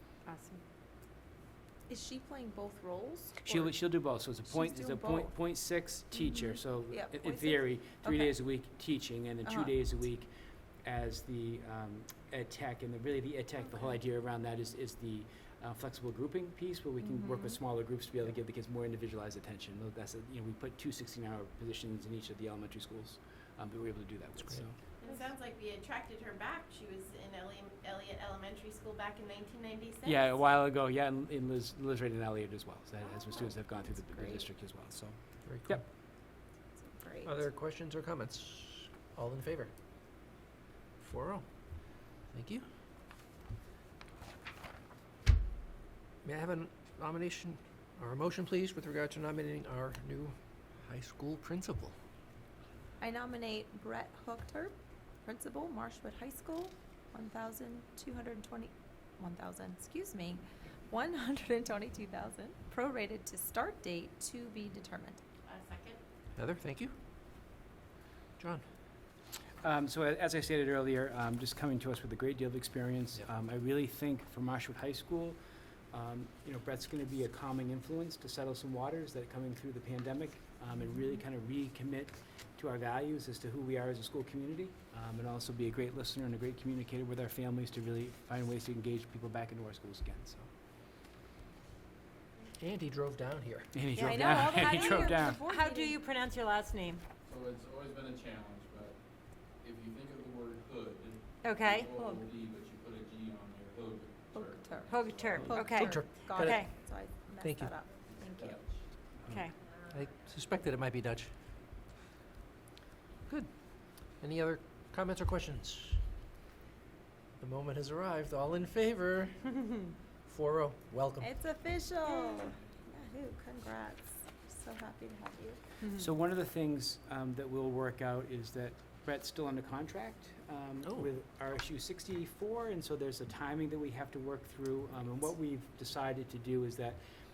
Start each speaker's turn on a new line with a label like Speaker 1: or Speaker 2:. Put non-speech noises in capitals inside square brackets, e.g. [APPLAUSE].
Speaker 1: Awesome.
Speaker 2: Is she playing both roles?
Speaker 3: She'll,
Speaker 2: or-
Speaker 3: she'll do both, so it's a
Speaker 2: She's
Speaker 3: point, it's a
Speaker 2: doing
Speaker 3: point,
Speaker 2: both.
Speaker 3: point six teacher,
Speaker 2: Mhm.
Speaker 3: so i-
Speaker 2: Yeah,
Speaker 3: in
Speaker 2: point six.
Speaker 3: theory, three
Speaker 2: Okay.
Speaker 3: days a week teaching, and then two
Speaker 2: Uh-huh.
Speaker 3: days a week as the, um, ed tech, and the, really the ed tech, the whole
Speaker 2: Okay.
Speaker 3: idea around that is, is the, uh, flexible grouping piece, where we can work with
Speaker 2: Mhm.
Speaker 3: smaller groups to be able to give the kids more individualized attention, Though that's, a- you know, we put two sixteen-hour positions in each of the elementary schools, um, that we're able to do that with, so.
Speaker 4: And It sounds like we attracted her back. She was in Elli- Elliott Elementary School back in 1996.
Speaker 3: Yeah, a while ago, yeah, and and Liz, Liz Ray and Elliot as well, so that has some students that have gone through the,
Speaker 2: That's
Speaker 3: the
Speaker 2: great.
Speaker 3: district as well, so.
Speaker 5: Very
Speaker 3: Yep.
Speaker 2: Great.
Speaker 5: Other questions or comments? All in favor? Four oh. Thank you. May I have a nomination or a motion, please, with regard to nominating our new high school principal?
Speaker 2: I nominate Brett Hookter, principal, Marshwood High School, one thousand two hundred and twenty, one thousand, excuse me, one hundred and twenty-two thousand, prorated to start date to be determined.
Speaker 4: A second.
Speaker 5: Heather, thank you. John?
Speaker 3: Um, so a- as I stated earlier, um, just coming to us with a great deal of experience.
Speaker 5: Yep.
Speaker 3: Um, I really think for Marshwood High School, um, you know, Brett's going to be a calming influence to settle some waters that are coming through the pandemic um, and really kind of recommit to our values as to who we are as a school community, um, and also be a great listener and a great communicator with our families to really find ways to engage people back into our schools again. So,
Speaker 5: And he drove down here.
Speaker 3: and he
Speaker 2: Yeah,
Speaker 3: drove
Speaker 2: I know,
Speaker 3: down.
Speaker 2: all the-
Speaker 3: and [LAUGHS]
Speaker 2: how
Speaker 3: he
Speaker 2: do
Speaker 3: drove
Speaker 2: you-
Speaker 3: down.
Speaker 2: Board
Speaker 1: How do
Speaker 2: meeting.
Speaker 1: you pronounce your last name?
Speaker 6: So it's always been a challenge, but if you think of the word hood,
Speaker 1: Okay.
Speaker 6: it's O O D, but you put a G on there, hood.
Speaker 2: Hookter.
Speaker 1: Hogater.
Speaker 2: Hook-
Speaker 1: Okay.
Speaker 5: Hookter.
Speaker 2: Got it.
Speaker 1: Okay.
Speaker 2: So I
Speaker 5: Thank
Speaker 2: messed
Speaker 5: you.
Speaker 2: that up. Thank you.
Speaker 1: Okay.
Speaker 5: I suspected it might be Dutch. Good. Any other comments or questions? The moment has arrived. All in favor? 4 0. Welcome.
Speaker 2: It's official. Yahoo, congrats. So happy to have you.
Speaker 5: Mm-hmm.
Speaker 3: So one of the things um, that we'll work out is that Brett's still under contract um,
Speaker 5: Oh.
Speaker 3: with RSU 64, and so there's a timing that we have to work through. Um, And what we've decided to do is that